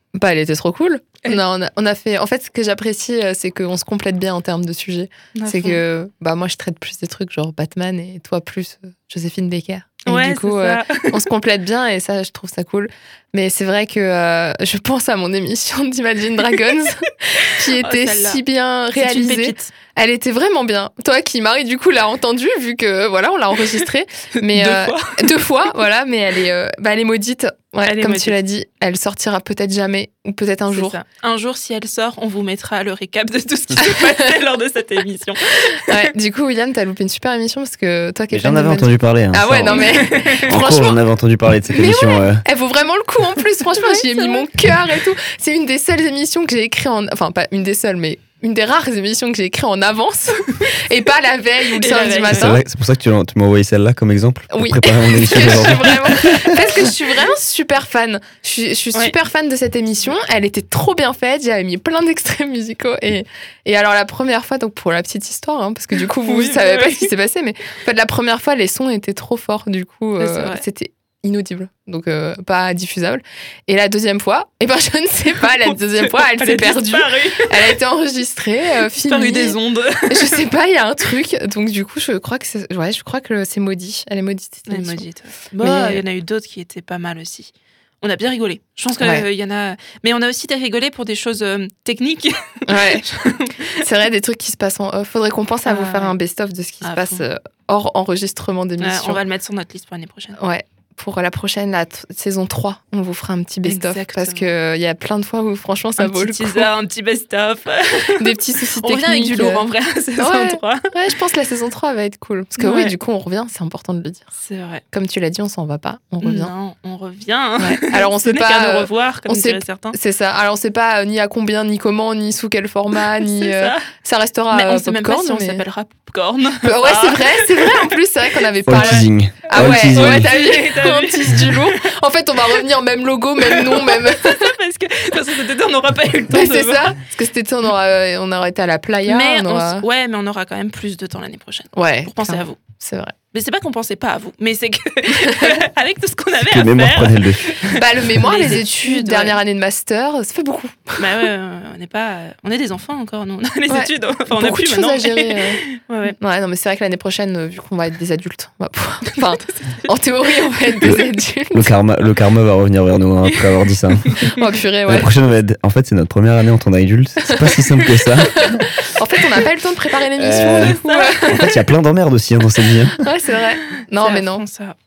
Bah, elle était trop cool. Eh. On a, on a- on a fait. En fait, ce que j'apprécie, euh, c'est qu'on se complète bien en termes de sujets. C'est que bah moi, je traite plus des trucs genre Batman et toi plus euh, Joséphine Baker. Et ouais, du coup, c'est euh, ça. on se complète bien et ça, je trouve ça cool. Mais c'est vrai que euh, je pense à mon émission d'Imagine Dragons qui Oh, était celle-là. si bien C'est une réalisée. pépite. Elle était vraiment bien. Toi qui, Marie, du coup, l'a entendue, vu que voilà, on l'a enregistrée. Mais Deux euh, fois. deux fois, voilà, mais elle est, euh, bah, elle est maudite. Ouais, Elle est comme maudite. tu l'as dit, elle sortira peut-être jamais ou peut-être un C'est jour. ça. Un jour, si elle sort, on vous mettra le récap de tout ce qui s'est passé lors de cette émission. Ouais, du coup, William, t'as loupé une super émission parce que toi qui es Mais J'en fan de avais Mad- entendu parler. hein, Ah ça, hein. ouais, en- non mais en cours, franchement, j'en avais entendu parler de cette Mais émission. euh, elle vaut vraiment le coup en plus. Franchement, Ouais, j'y ai c'est mis vrai. mon cœur et tout. C'est une des seules émissions que j'ai écrites en. Enfin, pas une des seules, mais une des rares émissions que j'ai écrites en avance et pas la veille ou le Et la samedi veille, C'est matin. vrai, c'est pour ça que tu, l'as- tu m'as envoyé celle-là comme exemple pour Oui. préparer mon Parce que émission je suis d'aujourd'hui. vraiment- parce que je suis vraiment super fan. Je suis, je suis Ouais. super fan de cette émission. Elle était trop bien faite. J'avais mis plein d'extraits musicaux. Et, et alors, la première fois, donc pour la petite histoire, hein, parce que du coup, vous ne Oui, savez bah pas oui. ce qui s'est passé, mais en fait, la première fois, les sons étaient trop forts. Du coup, Ouais, c'est euh, vrai. c'était inaudible. Donc, euh, pas diffusable. Et la deuxième fois, et ben, je ne sais pas, la deuxième fois, elle s'est a perdue. disparu. Elle a été enregistrée, euh, Disparu finie. des ondes. Je sais pas, il y a un truc. Donc, du coup, je crois que c'est ouais, je crois que c'est maudit. Elle est maudite. cette Elle est émission. maudite, ouais. Bon, Mais- il y en a eu d'autres qui étaient pas mal aussi. On a bien rigolé. Je pense qu'il Ouais. y en a. Mais on a aussi rigolé pour des choses euh, techniques. Ouais. c'est vrai, des trucs qui se passent en off. Faudrait qu'on pense à vous Ah faire ouais. un best-of de ce qui À se passe fond. euh, hors enregistrement Euh, d'émission. on va le mettre sur notre liste pour l'année prochaine. Ouais. Pour la prochaine, la t- saison 3, on vous fera un petit best-of. Exactement. Parce qu'il y a plein de fois où, franchement, ça un vaut petit le teaser, coup. un petit best-of. Des petits soucis On revient avec du techniques, lourd hein. euh. en vrai à saison Ouais. 3. Ouais, je pense que la saison 3 va être cool. Parce que Ouais. oui, du coup, on revient. C'est important de le dire. C'est vrai. Comme tu l'as dit, on s'en va pas. On revient. Non, on revient. Ouais. Alors, on Ce sait n'est qu'à pas. nous euh, revoir, comme on dirait sait- certains. C'est ça. Alors, on sait pas euh, ni à combien, ni comment, ni sous quel format, ni. C'est euh, ça. ça restera. mais on euh, sait même pas popcorn, si on mais- s'appellera Popcorn. Bah ouais, c'est vrai, c'est vrai en plus, c'est vrai qu'on avait Pour le parlé. teasing. Ah Oh, le ouais, teasing. ouais, t'as vu, T'as on vu. tease du lourd. En fait, on va revenir, même logo, même nom, même. parce que parce que cet été, on n'aura pas eu le temps Mais de c'est voir. ça. Parce que c'était, on aura, on aura été à la playa. mais on on aura- s- ouais, mais on aura quand même plus de temps l'année prochaine Ouais. pour penser clairement, à vous. C'est vrai. Mais c'est pas qu'on pensait pas à vous, mais c'est que avec tout ce qu'on avait Que à mémoire faire, prenait le dessus. Bah, le mémoire, Les les, études, études, ouais. dernière année de master, ça fait beaucoup. bah ouais, on n'est pas, on est des enfants encore, nous. On a les Ouais. études, enfin, on a beaucoup plus de choses maintenant. à gérer. euh. Ouais, ouais. Ouais, non, mais c'est vrai que l'année prochaine, euh, vu qu'on va être des adultes, on va pouvoir- enfin, en théorie, on va être des adultes. Le karma, le karma va revenir vers nous hein, après avoir dit ça. Oh purée, La ouais. prochaine va être. En fait, c'est notre première année en tant qu'adulte. C'est pas si simple que ça. En fait, on n'a pas eu le temps de préparer l'émission. Euh, du coup, ouais. En fait, il y a plein d'emmerdes aussi hein, dans cette vie. hein. Ouais, c'est vrai. Non, C'est à mais non. fond, ça.